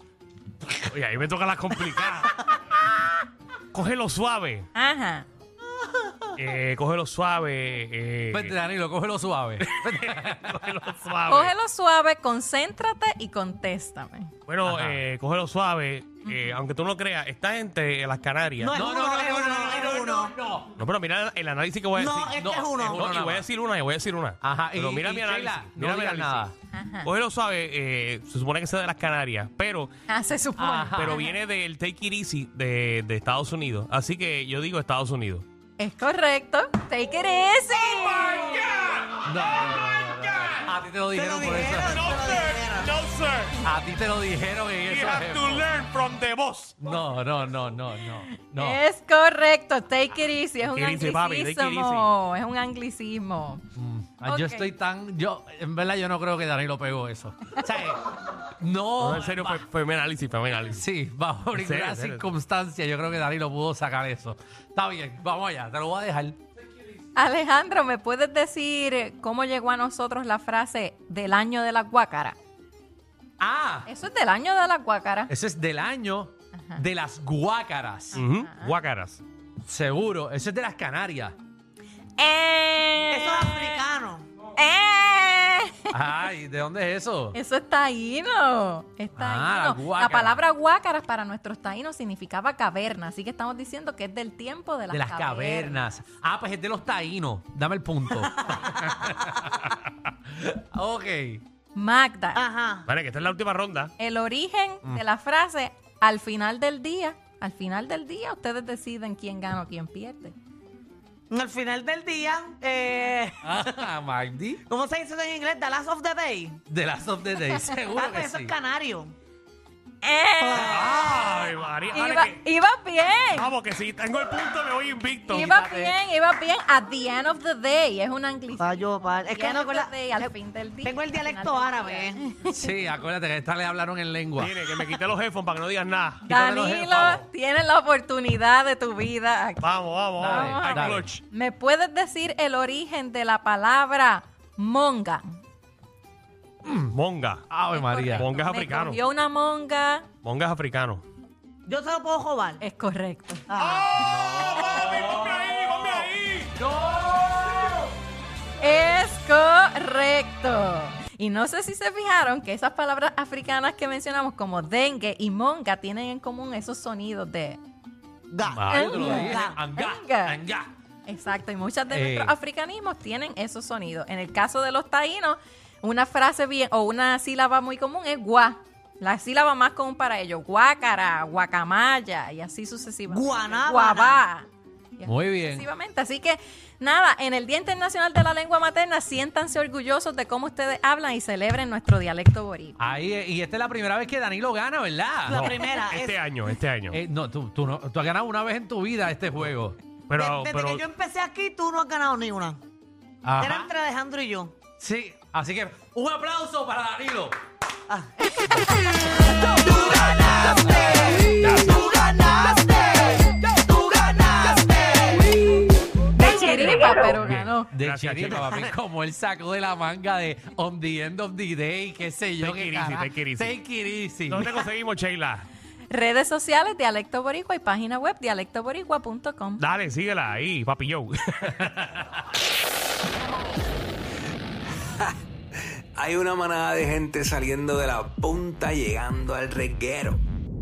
Oye, ahí me toca la complicada. cógelo suave. Ajá. Eh, cógelo suave. Eh, Vente, Danilo, cógelo suave. cógelo suave. Cógelo suave, concéntrate y contéstame. Bueno, Ajá. eh, cógelo suave. eh, aunque tú no lo creas, esta gente en las Canarias. No, uno, es uno, es uno. no. No, pero mira el análisis que voy a No, decir. este es uno. No, y nada voy a más. decir una, y voy a decir una. Ajá, Pero y- mira y mi Sheila, análisis. no mira mi digas análisis. Ajá. Cógelo suave. eh, se supone que sea de las Canarias, pero, Ah, se supone. Ajá. pero viene del Take It Easy de, de Estados Unidos. Así que yo digo Estados Unidos. Es correcto. Take it easy. No, no, no, no, no. A ti te lo dijeron por eso. dijeron. No, sir. no, sir. A ti te lo dijeron en eso. learn from the boss. No, no, no, no, no. no. Eh, Es correcto. Take it easy. Es un Take it easy, papi, take it anglicismo. Es un anglicismo. Ah, Yo Ok. estoy tan. Yo, en verdad, yo no creo que Danilo pegó eso. O sea, eh, no. No, en serio, fue, fue mi análisis, fue mi análisis. Sí, bajo En serio, ninguna en serio. circunstancia, yo creo que Danilo pudo sacar eso. Está bien, vamos allá, te lo voy a dejar. Alejandro, ¿me puedes decir cómo llegó a nosotros la frase del año de la guácara? Ah, Eso es del año de la guácara. eso es del año de las guácaras. Ah. Ujú, Guácaras. Seguro, eso es de las Canarias. Eh, Eso es africano. eh. Ay, ¿de dónde es eso? Eso es taíno. Es Ah, taíno. la guácara. palabra guácaras para nuestros taínos significaba caverna. Así que estamos diciendo que es del tiempo de las, de las cavernas. Ah, pues es de los taínos. Dame el punto. ok. Magda. Ajá. Vale, que esta es la última ronda. el origen Mm. de la frase al final del día. Al final del día ustedes deciden quién gana o quién pierde. Al final del día, eh, Ah, Magdi. ¿cómo se dice eso en inglés? The last of the day. De las of the day, Ah, seguro pues que eso sí. es canario. Eh, Ay, María. Vale, Iba, que- iba bien, vamos, que si tengo el punto, me voy invicto. iba bien, iba bien. At the end of the day, es un anglicismo. Pa' yo, pa- At Es the que end of recuerda- the day, al fin del día. tengo el al final dialecto del día. árabe. eh. Sí, acuérdate que a esta le hablaron en lengua. Tiene que me quité los headphones para que no digas nada. Quítate los Danilo, headphones. tienes la oportunidad de tu vida. aquí. Vamos, vamos, Dale, vamos. Ay, dale. clutch. ¿Me puedes decir el origen de la palabra monga? Mm, Monga. Ave María. Monga es Me africano. cogió una monga. Monga es africano. Yo se lo puedo robar. Es correcto. Es correcto. Y no sé si se fijaron que esas palabras africanas que mencionamos como dengue y monga tienen en común esos sonidos de... Ga. Ah, yo te lo Anga. dije. Anga. Anga. Anga. Exacto, y muchas de Eh. nuestros africanismos tienen esos sonidos. En el caso de los taínos, una frase bien o una sílaba muy común es guá. La sílaba más común para ellos, guácara, guacamaya y así sucesivamente. Guanábana. Guabá. y Muy bien. sucesivamente. Así que nada, en el Día Internacional de la Lengua Materna, siéntanse orgullosos de cómo ustedes hablan y celebren nuestro dialecto boricua. Ahí, eh, y esta es la primera vez que Danilo gana, ¿verdad? La No. primera. es- Este año, este año. Eh, no, tú, tú no, tú has ganado una vez en tu vida este juego. de- Pero, desde pero que yo empecé aquí, tú no has ganado ni una. Ajá. Era entre Alejandro y yo. Sí, así que un aplauso para Danilo. Ah. De chiripa, pero Bien. ganó. De Gracias, Chiripa, Chiripa. papi, como él sacó de la manga de On the End of the Day, qué sé yo. Take qué it easy, cara- take it easy. Take it easy. ¿dónde conseguimos, Sheila? Redes sociales, Dialecto Boricua y página web dialectoboricua.com. Dale, síguela ahí, papi yo. Hay una manada de gente saliendo de la punta llegando al reguero.